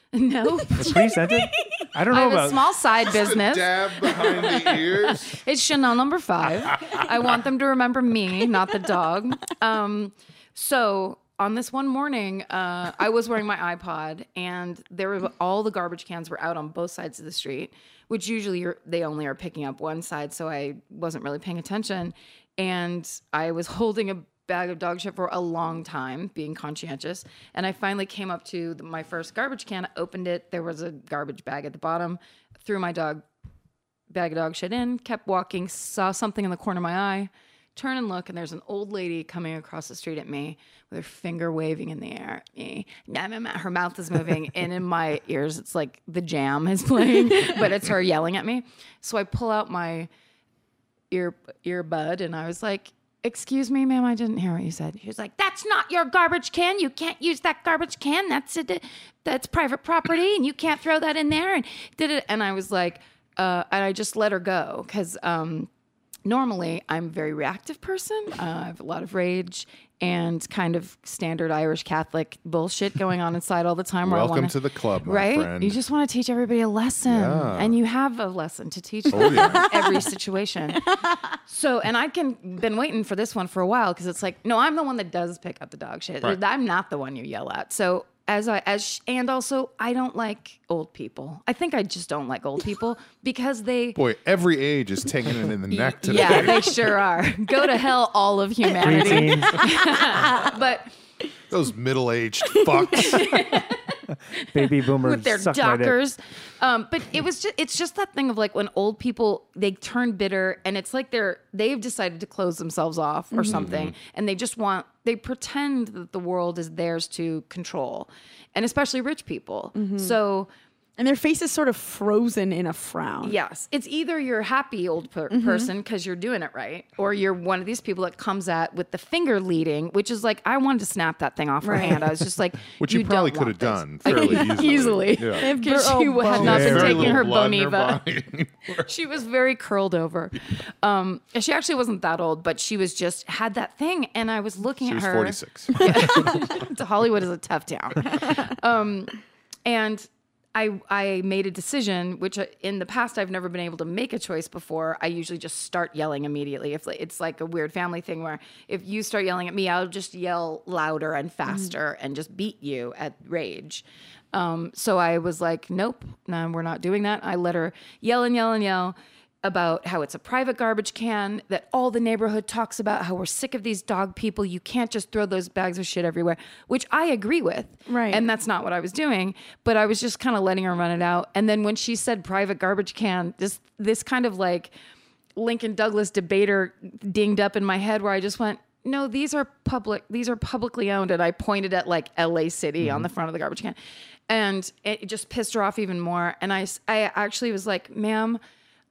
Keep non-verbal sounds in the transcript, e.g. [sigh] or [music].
No, Pre scented? I [laughs] don't I know have a about. small side business. Dab behind the ears. It's Chanel number five. I want them to remember me, not the dog. Um, so on this one morning, uh, I was wearing my iPod, and there were all the garbage cans were out on both sides of the street, which usually you're, they only are picking up one side. So I wasn't really paying attention, and I was [laughs] holding a bag of dog shit for a long time, being conscientious. And I finally came up to the, my first garbage can, I opened it. There was a garbage bag at the bottom. Threw my dog bag of dog shit in, kept walking, saw something in the corner of my eye, turn and look, and there's an old lady coming across the street at me with her finger waving in the air at me. Nah, nah, nah. Her mouth is moving, and in my ears, it's like the jam is playing, but it's her yelling at me. So I pull out my ear earbud and I was like, Excuse me, ma'am, I didn't hear what you said. She was like, That's not your garbage can. You can't use that garbage can. That's a, that's private property and you can't throw that in there. And did it and I was like, uh, and I just let her go because um normally I'm a very reactive person. Uh, I have a lot of rage and kind of standard Irish Catholic bullshit going on inside all the time. where I Welcome wanna- to the club, my right? friend. You just want to teach everybody a lesson, Yeah. and you have a lesson to teach them [laughs] Oh, yeah. in every situation. So, and I can been waiting for this one for a while because it's like, no, I'm the one that does pick up the dog shit. Right. I'm not the one you yell at. So as I as sh- and also I don't like old people. I think I just don't like old [laughs] people because they. Boy, every age is taking it in [laughs] the neck today. Yeah, they sure are. Go to hell, [laughs] all of humanity. Pre-teens. But Those middle-aged [laughs] fucks. baby boomers with their suck my dick. dockers. Um, but it was just it's just that thing of like when old people they turn bitter and it's like they're they've decided to close themselves off or Mm-hmm. something and they just want they Mm-hmm. pretend that the world is theirs to control and especially rich people. So And their face is sort of frozen in a frown. Yes. It's either you're happy old per- Mm-hmm. person because you're doing it right, or you're one of these people that comes at with the finger leading, which is like, I wanted to snap that thing off her hand. I was just like, [laughs] Which you, don't probably could want have this. done [laughs] fairly [laughs] easily. Easily. Yeah. Because she Oh, had not been Very taking little her blood in Boniva. body. [laughs] she was very curled over. Um, and she actually wasn't that old, but she was just had that thing. And I was looking she at was her. 46. to Hollywood is a tough town. Um, and I I made a decision, which uh, in the past I've never been able to make a choice before. I usually just start yelling immediately. If like- it's like a weird family thing where if you start yelling at me, I'll just yell louder and faster and just beat you at rage. Um, so I was like, nope, no, we're not doing that. I let her yell and yell and yell about how it's a private garbage can, that all the neighborhood talks about how we're sick of these dog people. You can't just throw those bags of shit everywhere, which I agree with. Right. And that's not what I was doing, but I was just kind of letting her run it out. And then when she said private garbage can, this this kind of like Lincoln Douglas debater dinged up in my head where I just went, no, these are public. These are publicly owned, and I pointed at like L.A. City on the front of the garbage can, and it just pissed her off even more. And I, s- I actually was like, "Ma'am,